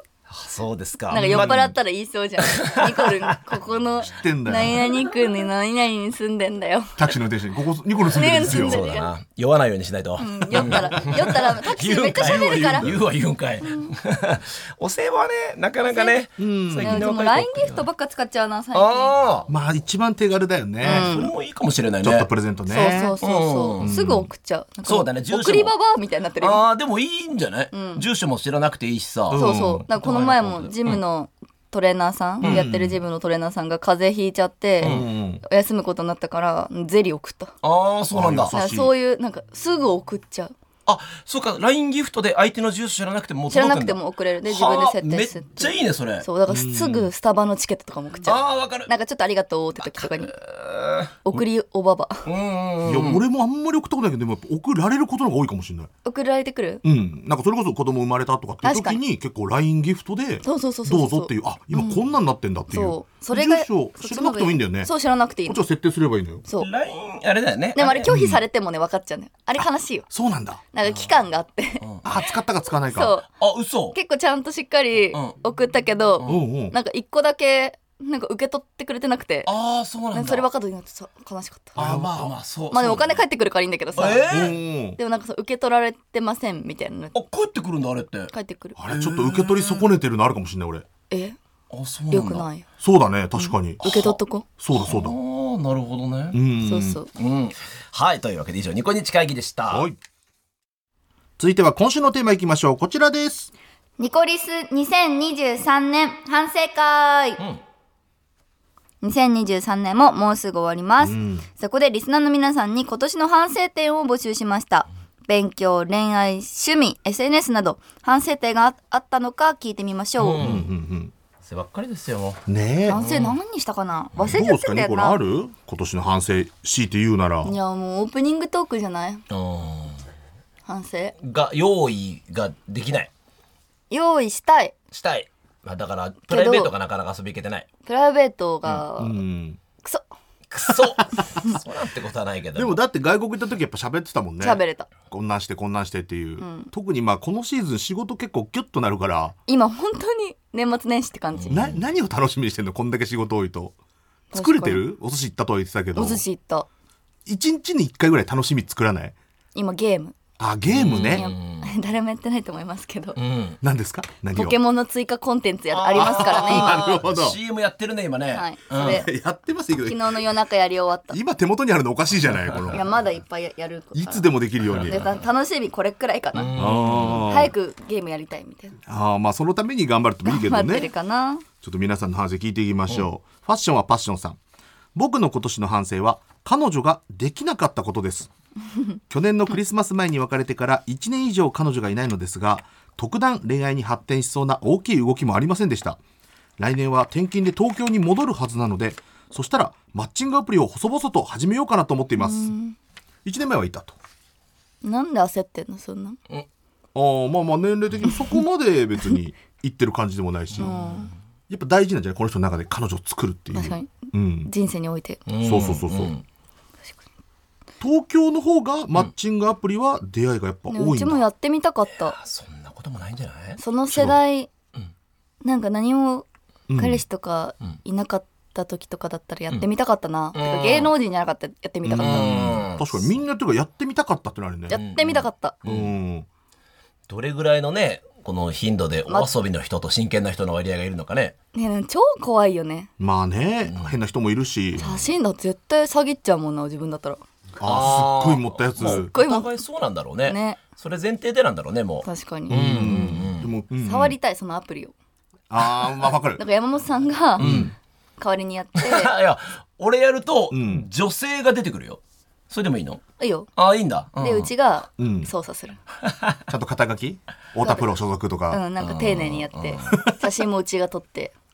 そうですかなんか酔っ払まったら言いそうじゃん。ニコルン、ここのてんだよ何々君に何々に住んでんだよ。タクシーの運転手にここニコル住んでるんですねよ住そうだな酔わないようにしないと、うん酔ったら、酔ったらタクシーめっちゃ喋るから。言うわ言うんかいお世話はねなかなかねで最も若い子 LINE ギフトばっか使っちゃうな、最近。あまあ一番手軽だよね、あそれもいいかもしれないねちょっとプレゼントねそうそうそうそう、うんすぐ送っちゃう。なんかそうだね住所も送りババアみたいになってるよ。ああでもいいんじゃない、住所も知らなくていいしさそうそううん。なんかこの前もジムのトレーナーさん、やってるジムのトレーナーさんが風邪ひいちゃって、うん休むことになったから、ゼリー送った。ああそうなんだあ優しだからいそういう、なんかすぐ送っちゃう。あそうか LINE ギフトで相手の住所知らなくてももう知らな届くんだくても送れるで自分で設定するはあめっちゃいいねそれそうだからすぐスタバのチケットとかも送っちゃうああわかるなんかちょっとありがとうって時とかに送りおばばうんうんうんいや俺もあんまり送ったことないけどでもやっぱ送られることの方が多いかもしれない送られてくるうん、なんかそれこそ子供生まれたとかっていう確か時にに結構 LINE ギフトでそどううそうそうそうそうぞっていうあ今こんなんなってんだっていう、そうそれが住所知らなくてもいいんだよねそうこ知らなくていいっのちは設定すればいいんだよそう LINE あれだよねでもあれ拒否されてもね分かっちゃうのよあれ悲しいよそうなんだなんか期間があってあ使ったか使わないかそうあ嘘結構ちゃんとしっかりうん送ったけうどんうんなんか一個だけなんか受け取ってくれてなくてああそうなんだそれ分かった時になってさ悲しかったあーまあまあそうまあでもお金返っってくるからいいんだけどさえうんーうんでもなんかさ受け取られてませんみたいなあ帰ってくるんだあれって返ってくるあれちょっと受け取り損ねてるのあるかもしれない俺えあそうなんだよくないよそうだね確かに、受け取っとこそうだそうあだあなるほどねうんそうそううんはいというわけで以上ニコニチ会議でしたはい続いては今週のテーマいきましょうこちらですニコリス2023年反省会ん、 2023年ももうすぐ終わります、んそこでリスナーの皆さんに今年の反省点を募集しました勉強恋愛趣味 SNS など反省点がああったのか聞いてみましょう、うんうんせばっかりですようんねえ反省何にしたかな忘れちどうゃでっすかたんだねよこれあなる今年の反省強いて言うならいやもうオープニングトークじゃないうん反省が用意ができない用意したいしたいまあだからプライベートがなかなか遊び行けてないプライベートが、うんクソくそそうなんてことはないけどでもだって外国行った時やっぱ喋ってたもんね喋れたこんなんしてこんなんしてっていう、特にまあこのシーズン仕事結構ギュッとなるから、今本当に年末年始って感じ、な何を楽しみにしてんのこんだけ仕事多いと作れてるお寿司行ったとは言ってたけどお寿司行った一日に一回ぐらい楽しみ作らない今ゲームあゲームいやね誰もやってないと思いますけどうん何ですか何をポケモンの追加コンテンツやありますからねなる今ほど CM やってるね今ね、はいうんそれ やってますけど 昨日の夜中やり終わった今手元にあるのおかしいじゃないこのいやまだいっぱいややることいつでもできるようにでた楽しみこれくらいかなあ早くゲームやりたいみたいなーあーまあそのために頑張るともいいけど頑張ってるねかなちょっと皆さんの反省聞いていきましょう、ファッションはパッションさん僕の今年の反省は彼女ができなかったことです 去年のクリスマス前に別れてから1年以上彼女がいないのですが特段恋愛に発展しそうな大きい動きもありませんでした来年は転勤で東京に戻るはずなのでそしたらマッチングアプリを細々と始めようかなと思っています1年前はいたとなんで焦ってんのそんなあーまあまあ年齢的にそこまで別に言ってる感じでもないし、やっぱ大事なんじゃないこの人の中で彼女を作るっていう確かにうん、人生においてそうそうそうそう、ん東京の方がマッチングアプリは出会いがやっぱね多ういんちだ、もやってみたかったそんなこともないんじゃないその世代なんか何も彼氏とかいなかった時とかだったらやってみたかったな、てか芸能人じゃなかったらやってみたかった、うん確かにみんなというかやってみたかったってのあるねやってみたかった、うんどれぐらいのねこの頻度でお遊びの人と真剣な人の割合がいるのかねねえでも超怖いよねまあね、変な人もいるし写真だ絶対詐欺っちゃうもんな自分だったらあーすっごい持ったやつもでうごいお互いそうなんだろうねねそれ前提でなんだろうねもう確かに、も、うん触りたいそのアプリをああまあわかるだから山本さんが代わりにやって、いや俺やるとん女性が出てくるよそれでもいいのいいよああいいんだ、うんでうちがうん操作する、ちゃんと肩書き太田プロ所属とうか、ん、なんか丁寧にやって写真もうちが撮って